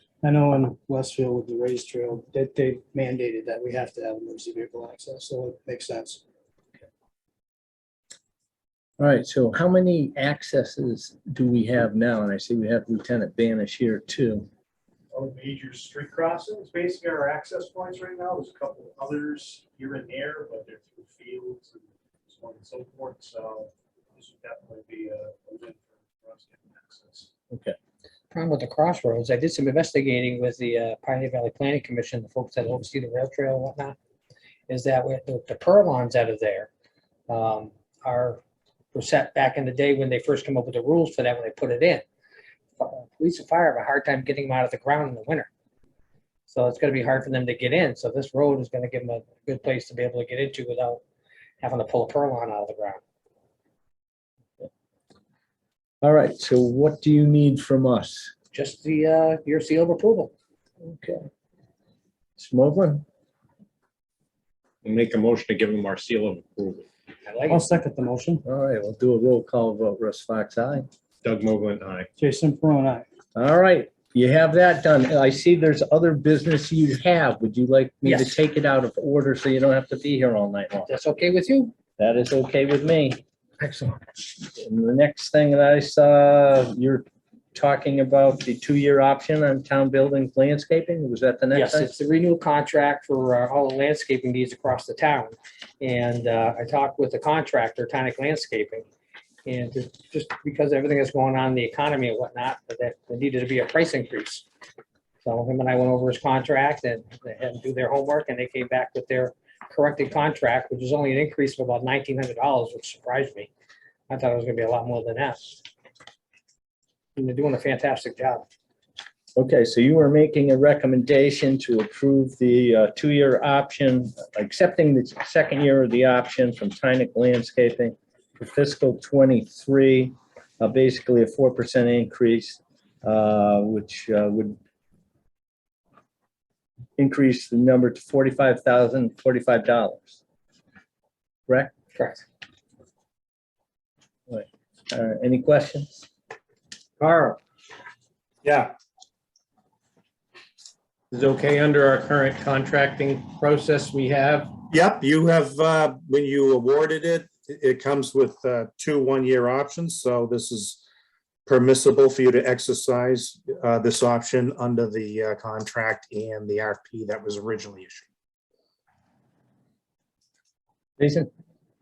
I know in Westfield with the race trail, that they mandated that we have to have emergency vehicle access, so it makes sense. All right, so how many accesses do we have now? And I see we have Lieutenant Banish here too. all the major street crossings, basically our access points right now, there's a couple others here and there, but they're through fields and so on and so forth, so this would definitely be a a win for us getting access. problem with the crossroads, I did some investigating with the uh, Pioneer Valley Planning Commission, the folks that oversee the rail trail and whatnot, is that with the the purlons out of there um, are, were set back in the day when they first came up with the rules for that, when they put it in. But, uh, Police and fire have a hard time getting them out of the ground in the winter. So it's gonna be hard for them to get in, so this road is gonna give them a good place to be able to get into without having to pull a purlon out of the ground. All right, so what do you need from us? Just the, uh, your seal of approval. Okay. Smoglin, Make a motion to give them our seal of approval. I like I'll it. second the motion. all right, we'll do a roll call vote. Russ Fox, aye. Doug Mogul, aye. Jason Peron, aye. All right, you have that done. I see there's other business you have. Would you like me to Yes. take it out of order so you don't have to be here all night long? That's okay with you? That is okay with me. Excellent. And the next thing that I saw, you're talking about the two-year option on town buildings landscaping. Was that the next Yes, thing? it's the renewal contract for uh, all the landscaping needs across the town. And uh, I talked with the contractor, Tonic Landscaping. And ju- just because everything is going on, in the economy and whatnot, that there needed to be a price increase. So him and I went over his contract and they had to do their homework and they came back with their corrected contract, which is only an increase of about nineteen hundred dollars, which surprised me. I thought it was gonna be a lot more than that. And they're doing a fantastic job. Okay, so you are making a recommendation to approve the uh, two-year option, accepting the second year of the option from Tynick Landscaping for fiscal twenty-three, uh, basically a four percent increase, uh, which uh, would increase the number to forty-five thousand, forty-five dollars. Correct? Correct. Uh, Any questions? Carl? Yeah. Is okay under our current contracting process we have? Yep, you have, uh, when you awarded it, it- it comes with uh, two one-year options, so this is permissible for you to exercise uh, this option under the uh, contract and the RFP that was originally issued. Jason?